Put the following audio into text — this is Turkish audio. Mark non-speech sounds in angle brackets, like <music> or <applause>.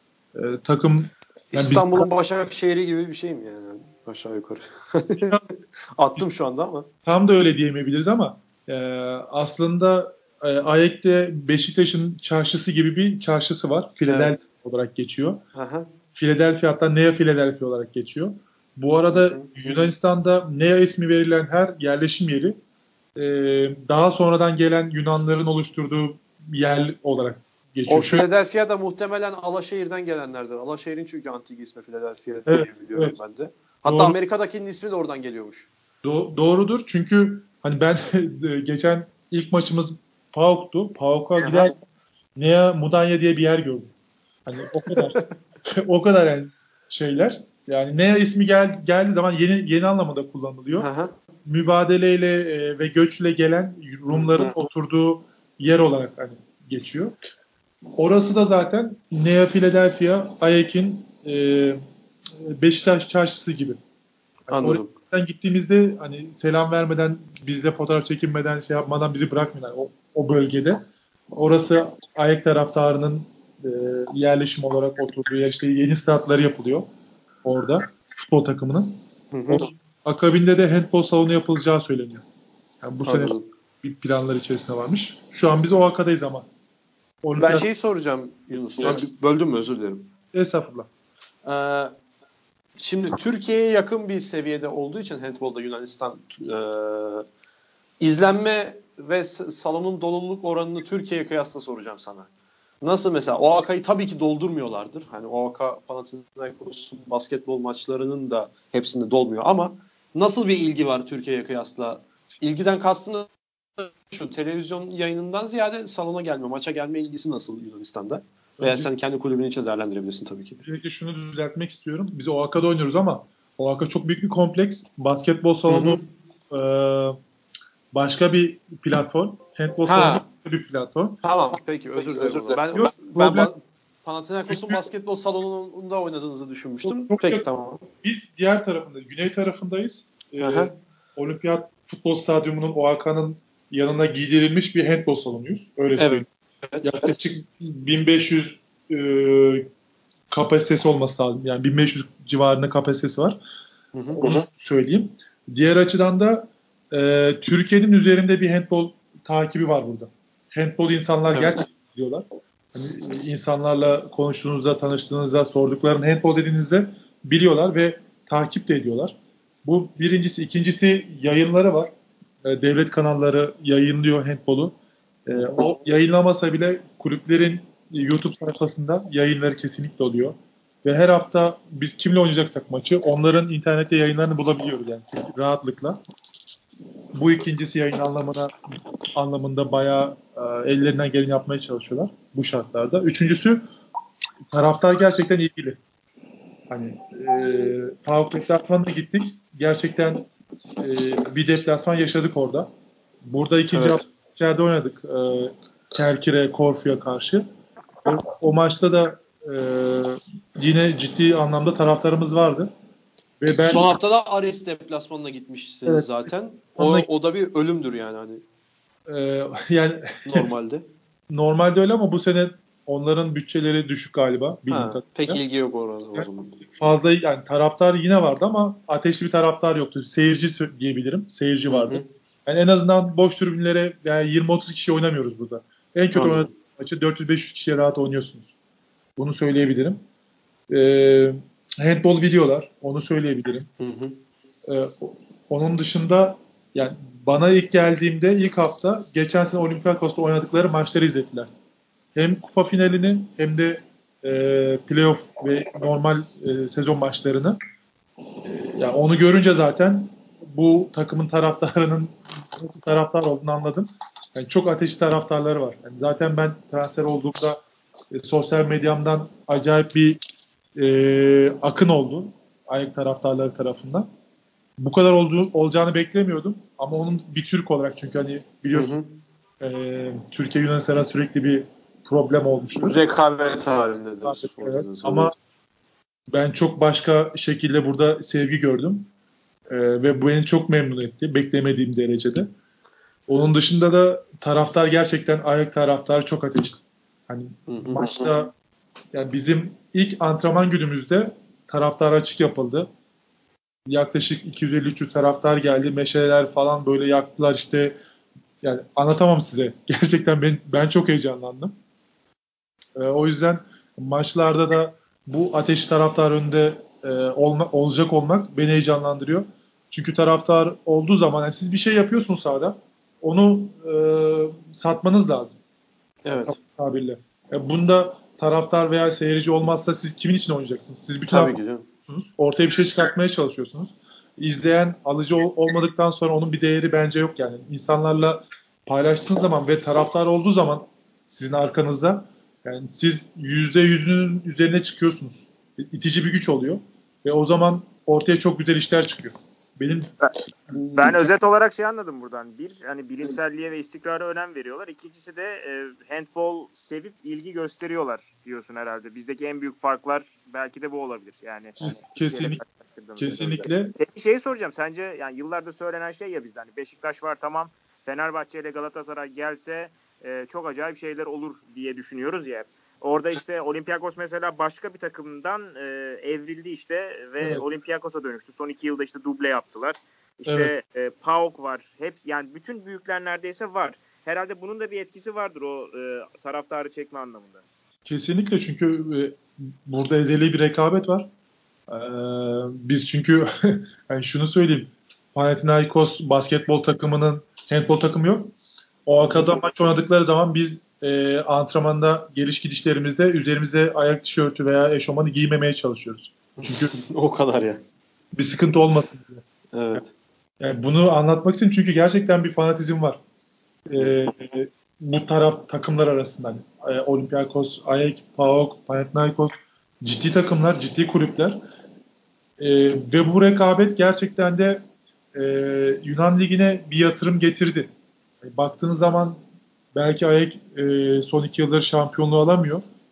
Ee, takım yani İstanbul'un biz... Başakşehir'i gibi bir şey mi yani? Aşağı yukarı. <laughs> Attım şu anda ama. Tam da öyle diyemeyebiliriz ama e, aslında e, Ayek'te Beşiktaş'ın çarşısı gibi bir çarşısı var. Philadelphia evet. olarak geçiyor. Aha. Philadelphia hatta Nea Philadelphia olarak geçiyor. Bu arada Yunanistan'da Nea ismi verilen her yerleşim yeri e, daha sonradan gelen Yunanların oluşturduğu yer olarak geçiyor. O Philadelphia da muhtemelen Alaşehir'den gelenlerdir. Alaşehir'in çünkü antik ismi Philadelphia evet, diye biliyorum evet. ben de. Hatta Doğru. Amerika'dakinin ismi de oradan geliyormuş. Do- doğrudur çünkü hani ben <laughs> geçen ilk maçımız PAOK'tu. PAOK'a gider Nea Mudanya diye bir yer gördüm. Hani o kadar <laughs> <laughs> o kadar yani şeyler. Yani Nea ismi gel, geldiği zaman yeni yeni anlamında kullanılıyor. Aha. Mübadeleyle e, ve göçle gelen Rumların oturduğu yer olarak hani geçiyor. Orası da zaten Nea Philadelphia, Ayek'in e, Beşiktaş çarşısı gibi. Yani Anladım. Oradan gittiğimizde hani selam vermeden, bizle fotoğraf çekinmeden, şey yapmadan bizi bırakmıyorlar o, o bölgede. Orası Ayek taraftarının e, yerleşim olarak oturduğu yer. İşte yeni statları yapılıyor orada futbol takımının. Hı hı. akabinde de handball salonu yapılacağı söyleniyor. Yani bu Anladım. sene bir planlar içerisinde varmış. Şu an biz o hakadayız ama. Olimpiyat... Ben şeyi soracağım Yunus. Evet. Böldüm mü özür dilerim. Estağfurullah. Ee, şimdi Türkiye'ye yakın bir seviyede olduğu için handbolda Yunanistan e, izlenme ve salonun doluluk oranını Türkiye'ye kıyasla soracağım sana. Nasıl mesela OAK'yı tabii ki doldurmuyorlardır. Hani OAK Panathinaikos'un basketbol maçlarının da hepsinde dolmuyor ama nasıl bir ilgi var Türkiye'ye kıyasla? İlgiden kastım da şu televizyon yayınından ziyade salona gelme, maça gelme ilgisi nasıl Yunanistan'da? Veya Önce, sen kendi kulübün için değerlendirebilirsin tabii ki. Öncelikle şunu düzeltmek istiyorum. Biz OAK'da oynuyoruz ama OAK çok büyük bir kompleks. Basketbol salonu e, başka bir platform. Handball ha. salonu bir platform. Tamam peki özür dilerim. Özür dilerim. Ben, Yok, ben, ben Panathinaikos'un basketbol salonunda oynadığınızı düşünmüştüm. Çok, çok peki tamam. Biz diğer tarafında, güney tarafındayız. Ee, Olimpiyat Futbol Stadyumu'nun OAK'nın yanına giydirilmiş bir handball salonuyuz. Öyle evet. söyleyeyim. Evet. Yaklaşık 1500 e, kapasitesi olması lazım. Yani 1500 civarında kapasitesi var. Hı hı. Onu söyleyeyim. Diğer açıdan da e, Türkiye'nin üzerinde bir handball takibi var burada. Handball insanlar evet. gerçekten biliyorlar. Hani insanlarla konuştuğunuzda, tanıştığınızda, sorduklarını handball dediğinizde biliyorlar ve takip de ediyorlar. Bu birincisi. ikincisi yayınları var. E, devlet kanalları yayınlıyor handbolu. E, o yayınlamasa bile kulüplerin YouTube sayfasında yayınları kesinlikle oluyor. Ve her hafta biz kimle oynayacaksak maçı onların internette yayınlarını bulabiliyoruz yani rahatlıkla. Bu ikincisi yayın anlamına anlamında bayağı e, ellerinden geleni yapmaya çalışıyorlar bu şartlarda. Üçüncüsü taraftar gerçekten ilgili. Hani e, PAOK deplasmanına gittik. Gerçekten e, bir deplasman yaşadık orada. Burada ikinci Evet. içeride oynadık. E, Kerkire, Korfu'ya karşı. O, o maçta da e, yine ciddi anlamda taraftarımız vardı. Ve ben Son hafta da Ares deplasmanına gitmişsiniz Evet. zaten. O, o da bir ölümdür yani hani e, <laughs> yani normalde. <laughs> normalde öyle ama bu sene onların bütçeleri düşük galiba. ha, pek ilgi yok orada o zaman. fazla yani taraftar yine vardı ama ateşli bir taraftar yoktu. Seyirci diyebilirim. Seyirci vardı. Hı hı. Yani en azından boş tribünlere yani 20-30 kişi oynamıyoruz burada. En kötü oynadığınız maçı 400-500 kişiye rahat oynuyorsunuz. Bunu söyleyebilirim. Ee, handball videolar. Onu söyleyebilirim. Hı hı. Ee, onun dışında yani bana ilk geldiğimde ilk hafta geçen sene Olympiakos'ta oynadıkları maçları izlettiler. Hem kupa finalini hem de e, playoff ve normal e, sezon maçlarını. E, yani onu görünce zaten bu takımın taraftarının taraftar olduğunu anladım. Yani çok ateşli taraftarları var. Yani zaten ben transfer olduğumda e, sosyal medyamdan acayip bir e, akın oldu ayak taraftarları tarafından. Bu kadar olduğu, olacağını beklemiyordum. Ama onun bir Türk olarak çünkü hani Hı biliyorsun hı. e, Türkiye Yunanistan arasında sürekli bir problem olmuştur. Rekabet halindedir. Evet, Ama ben çok başka şekilde burada sevgi gördüm. Ee, ve bu beni çok memnun etti. Beklemediğim derecede. Onun dışında da taraftar gerçekten ayak taraftar çok ateşli. Hani Hı hı. maçta yani bizim ilk antrenman günümüzde taraftar açık yapıldı. Yaklaşık 250-300 taraftar geldi. Meşaleler falan böyle yaktılar işte. Yani anlatamam size. <laughs> Gerçekten ben ben çok heyecanlandım. Ee, o yüzden maçlarda da bu ateş taraftar önünde e, olma, olacak olmak beni heyecanlandırıyor. Çünkü taraftar olduğu zaman yani siz bir şey yapıyorsunuz sahada onu e, satmanız lazım Evet. tabirle. E, bunda taraftar veya seyirci olmazsa siz kimin için oynayacaksınız? Siz bütün Tabii ki canım. Ortaya bir şey çıkartmaya çalışıyorsunuz. İzleyen alıcı ol- olmadıktan sonra onun bir değeri bence yok yani. İnsanlarla paylaştığınız zaman ve taraftar olduğu zaman sizin arkanızda yani siz yüzde yüzünün üzerine çıkıyorsunuz. İtici bir güç oluyor. Ve o zaman ortaya çok güzel işler çıkıyor. Benim Ben özet olarak şey anladım buradan. Bir, hani bilimselliğe ve istikrara önem veriyorlar. İkincisi de e, handball sevip ilgi gösteriyorlar diyorsun herhalde. Bizdeki en büyük farklar belki de bu olabilir. Yani Kes- hani kesin- Türkiye'yle karşılaştırdığımızda. kesinlikle Bir şey soracağım. Sence yani yıllardır söylenen şey ya bizden. Hani Beşiktaş var tamam. Fenerbahçe ile Galatasaray gelse e, çok acayip şeyler olur diye düşünüyoruz ya. Orada işte Olympiakos mesela başka bir takımdan e, evrildi işte ve Evet. Olympiakos'a dönüştü. Son iki yılda işte duble yaptılar. İşte e, PAOK var. Hepsi yani bütün büyükler neredeyse var. Herhalde bunun da bir etkisi vardır o e, taraftarı çekme anlamında. Kesinlikle çünkü e, burada ezeli bir rekabet var. Ee, biz çünkü yani <laughs> şunu söyleyeyim. Panathinaikos basketbol takımının handbol takımı yok. O akada maç oynadıkları zaman biz e, antrenmanda geliş gidişlerimizde üzerimize ayak tişörtü veya eşofmanı giymemeye çalışıyoruz. Çünkü <laughs> o kadar ya. bir sıkıntı olmasın diye. Evet. Yani bunu anlatmak için çünkü gerçekten bir fanatizm var. Ee, bu taraf takımlar arasında. Hani, e, Olympiakos, AEK, PAOK, Panathinaikos ciddi takımlar, ciddi kulüpler. Ee, ve bu rekabet gerçekten de e, Yunan Ligi'ne bir yatırım getirdi. Yani baktığınız zaman belki AEK e, son iki yıldır şampiyonluğu alamıyor.